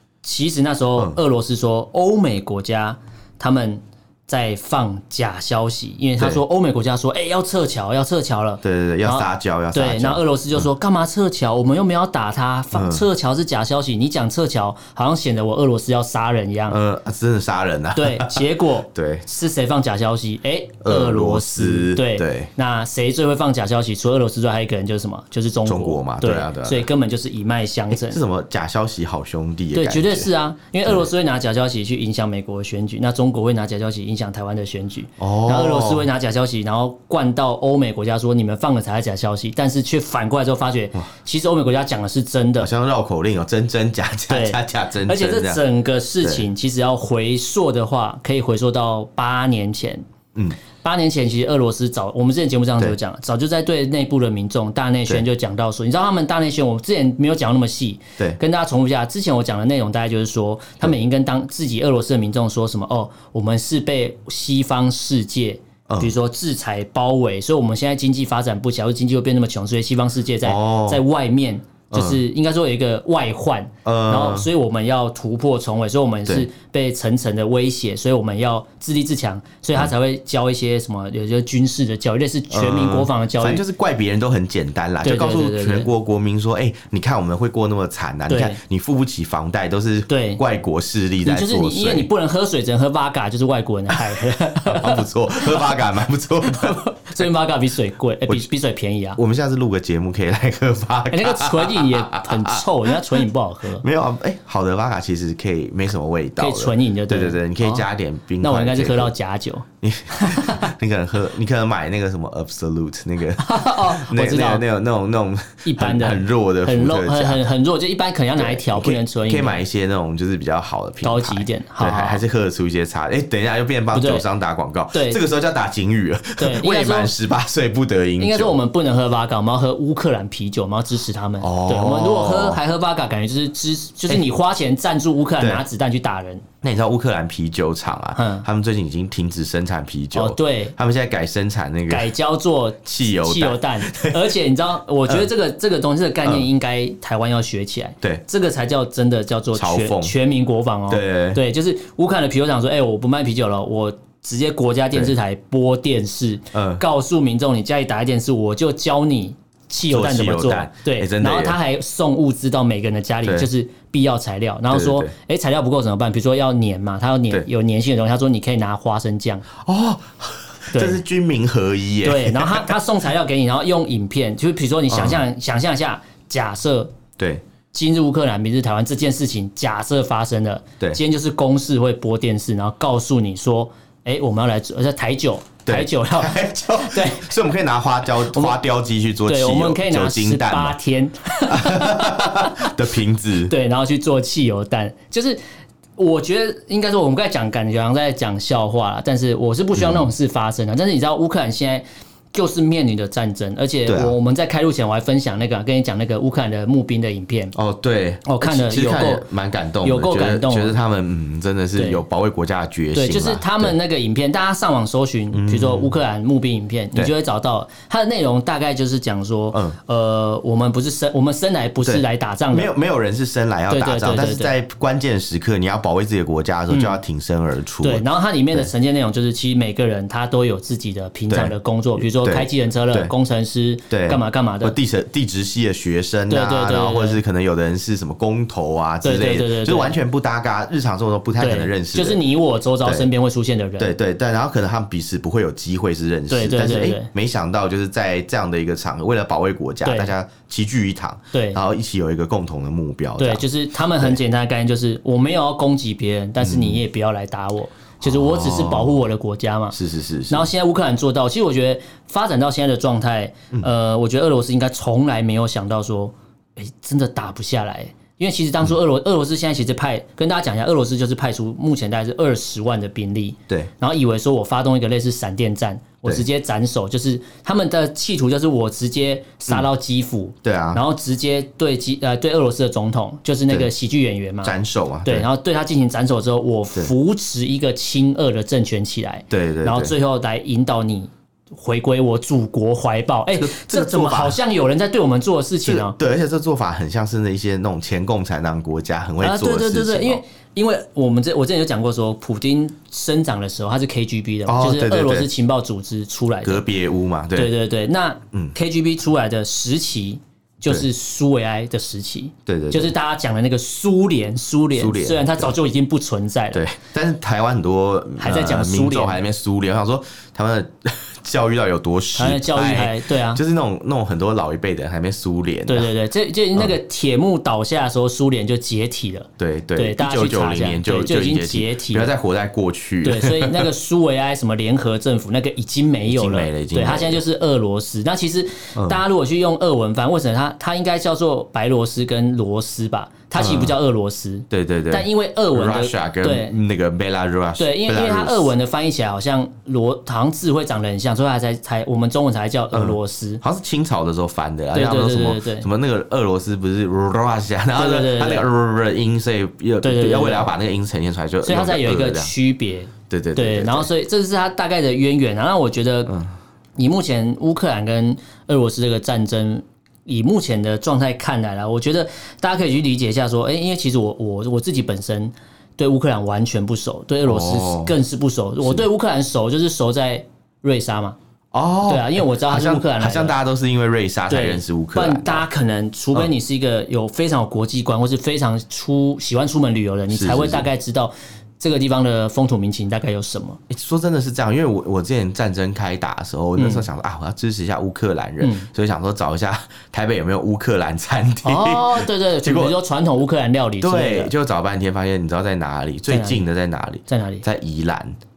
其实那时候嗯俄罗斯说欧美国家他们在放假消息，因为他对说欧美国家说，哎、要撤侨，要撤侨了。对对对，然要后撒娇要撒对，然后俄娇，罗斯就说干嘛撤侨？我们又没有要打他，放嗯撤侨是假消息。你讲撤侨，好像显得我俄罗斯要杀人一样。呃，啊真的杀人 啊！对，结果对是谁放假消息？哎，俄罗罗斯对对那谁最会放假消息？除了俄罗斯之外，还有一个人就是什么？就是中国中国嘛对对啊对啊所以根本就是一脉相承是。什么假消息好兄弟的对，感绝觉？对是啊，因为俄罗斯会拿假消息去影响美国的选举，那中国会拿假消息影响台湾的选举，哦然后俄罗斯会拿假消息，然后灌到欧美国家说你们放的才是假消息，但是却反过来之后发觉，其实欧美国家讲的是真的好，像绕口令哦，真真假假对假假真而真且这这样。整个事情其实要回溯的话，可以回溯到八年前。嗯，八年前其实俄罗斯早，我们之前节目上就有讲，早就在对内部的民众大内宣就讲到说，你知道他们大内宣，我们之前没有讲那么细，对跟大家重复一下，之前我讲的内容大概就是说，他们已经跟当自己俄罗斯的民众说什么哦，我们是被西方世界。嗯比如说制裁包围，所以我们现在经济发展不起来，或者经济会变那么穷，所以西方世界在、哦在外面就是应该说有一个外患，嗯然后所以我们要突破重围，所以我们是对被层层的威胁，所以我们要自立自强，所以嗯他才会教一些什么，有些军事的教育，类似全民国防的教嗯反正育就。是怪别人都很简单啦，对就告诉对对对对全国国民说：“哎，你看我们会过那么惨啊呐，你对看你付不起房贷，都是对外国势力你在就是你作，因为你祟。不能喝水，只能喝 Vaga，就是外国人的害。 蛮不错，喝八嘎蛮不错 的。所以 Vaga 比水贵，哎比比水便宜啊。我们下次录个节目可以来喝八哎，那个嘎。纯饮也很 臭，人家纯饮不好喝。没有啊，哎，好的八嘎其实可以没什么味道可的，以纯饮就对对对了哦对，你可以加一点冰块之类的。那我应该是喝到假酒， 你你可能喝，你可能买那个什么 Absolute 那个哦那 哦我知那道那种那种那种一般的很很弱的很伏弱，特很加。很很弱，就一般可能要拿一条，可不以能纯饮。可以买一些那种就是比较好的品牌，高级一点好对，好还好还是喝得出一些差。哎，等一下又变帮不对酒商打广告，对这个时候叫打警语了。 对应未该说满十八岁不得饮酒。应该说我们不能喝 v 嘎，我们要喝乌克兰啤酒，我们要支持他们。哦对，我们如果喝还喝 v 嘎，感觉就是支就是你花钱赞助乌克兰对拿子弹去打人。那你知道乌克兰啤酒厂啊嗯，他们最近已经停止生产啤酒，哦，，对，他们现在改生产那个改叫做汽油汽油弹 嗯弹，而且你知道，我觉得这个这个东西的概念应该台湾要学起来。对这个才叫真的叫做嘲讽全全民国防哦。对对，就是乌克兰的啤酒厂说，哎，我不卖啤酒了，我。直接国家电视台播电视，嗯告诉民众你家里打开电视，我就教你汽油弹怎么做汽做油弹。对，哎真的然后耶他还送物资到每个人的家里对，就是必要材料。然后说对对，哎，材料不够怎么办？比如说要粘嘛，他要粘对有粘性的东西，他说你可以拿花生酱。哦，对这是军民合一耶。 对，然后他他送材料给你，然后用影片，就是比如说你想嗯象、想象一下，假设对今日乌克兰，明日台湾这件事情，假设发生了，对今天就是公视会播电视，然后告诉你说，哎、我们要来做，而且台酒， 对台酒要。台酒，对，所以我们可以拿花 雕花雕鸡去做汽对，油我们可以酒拿十精弹八嘛天，的瓶子， 对，然后去做汽油弹。就是我觉得应该说，我们刚才讲感觉好像在讲笑话啦，但是我是不希嗯望那种事发生的。但是你知道，乌克兰现在就是面临着战争，而且对啊我我们在开录前我还分享那个跟你讲那个乌克兰的募兵的影片，哦，对，哦看了其实有看够了蛮感动的，有够觉得感动觉得他们嗯真的是对有保卫国家的决心对，啦，就是他们那个影片，大家上网搜寻，比如说乌克兰募兵影片，你嗯对就会找到它的内容，大概就是讲说嗯，呃，我们不是生，我们生来不对是来打对。仗的，没有没有人是生来要对对打仗，对对但是对嗯在关键时刻你要保卫自己的国家的时候，就要挺身而出。对，然后它里面的对呈现内容就是，其实每个人他都有自己的平常的工作，比如说对开机人车对了、工程师，对，干嘛干嘛或的。地质地质系的学生对对对啊，对然后或者对是可能有的人是什么工头啊之对对类的对对，对就是完全不搭嘎，日常生活中不太可能认识的就人，是你我周遭身边会出现的人，对对，但然后可能他们彼此不会有机会是认识，对对但是对诶对没想到就是在这样的一个场合，为了保卫国家，对大家齐聚一堂，对然后一起有一个共同的目标，这对，样就是他们很简单的概念，就是我没有要攻击别人，但是嗯你也不要来打我，就是我只是保护我的国家嘛。是是是是然，后现在乌克兰做到，其实我觉得发展到现在的状态，嗯呃，我觉得俄罗斯应该从来没有想到说，哎、真的打不下来。因为其实当嗯初俄罗、俄罗斯现在其实派跟大家讲一下，俄罗斯就是派出目前大概是二十万的兵力，对然后以为说我发动一个类似闪电战，我对直接斩首，就是他们的企图就是我直接杀到基辅，对啊，然后直接对基呃对俄罗斯的总统，就是那对个喜剧演员嘛，斩首啊嘛，对，然后对他进行斩首之后，我扶持一个亲俄的政权起来，对对对然后最后来引导你回归我祖国怀抱。哎、个这这个怎么做法好像有人在对我们做的事这情个啊？对，而且这做法很像是那一些那种前共产党国家很会啊，对做的对事情对哦，对，因为因为我们这我之前有讲过说，普丁生长的时候他是 KGB 的嘛，哦就是对对俄罗斯对情报组织出来的，隔别屋嘛，对对嗯对对，那 KGB 出来的时期就是苏维埃的时期，对对对就是大家讲的那个苏联，苏联苏联虽然它早就已经不存在了，对，但是台湾很多还在讲呃苏联民众还在那边苏联，我想说台湾的 教育到底有多失台湾败，的教育哎还 对啊。就是那种那种很多老一辈的人还没苏联，啊对对对，这就那个铁幕倒下的时候，苏联就解体了。对对，对一大家九去九查零一下年就对就已经解解体不要了再活在过去。对，所以那个苏维埃什么联合政府那个已经没有已经了，没了已嗯经对，它没现在就是俄罗斯。那其实大家如果去用俄文翻，为什么它它应该叫做白罗斯跟罗斯吧？它其实不叫俄罗斯，对对对，但因为俄文的 Russia 对跟那个 Belarus，对，因为因为它 Belarus 俄文的翻译起来好像罗，好像字会长得很像，所以它才才我们中文才叫俄罗斯。好像是清朝的时候翻的啦，对对像说什对么对对对什么那个俄罗斯不是 Russia，然后对对对它那个音，所以要对对对对要为了要把那个音呈现出来，就所以它才有一用个俄这样区别，对对嗯对，然后所以这是它大概的渊源啊。然后我觉得，以目前乌克兰跟俄罗斯这个战争以目前的状态看来啦，我觉得大家可以去理解一下，说，哎、因为其实我我我自己本身对乌克兰完全不熟，对俄罗哦斯更是不熟。我对乌克兰熟就是熟在瑞莎嘛，哦，对啊，因为我知道好他是像乌克兰来好的，像大家都是因为瑞莎才对认识乌克不兰嗯然的，大家可能，除非你是一个有非常有国际观，或是非常出喜欢出门旅游的，你是才会是大概知道这个地方的风土民情大概有什么。欸说真的是这样，因为我我之前战争开打的时候，我那时候想说、啊，我要支持一下乌克兰人，嗯所以想说找一下台北有没有乌克兰餐厅。 哦，对对，结果比如说传统乌克兰料理之类对，的，啊就找半天，发现你知道在哪里？哪最里近的在哪里？在哪里在宜兰。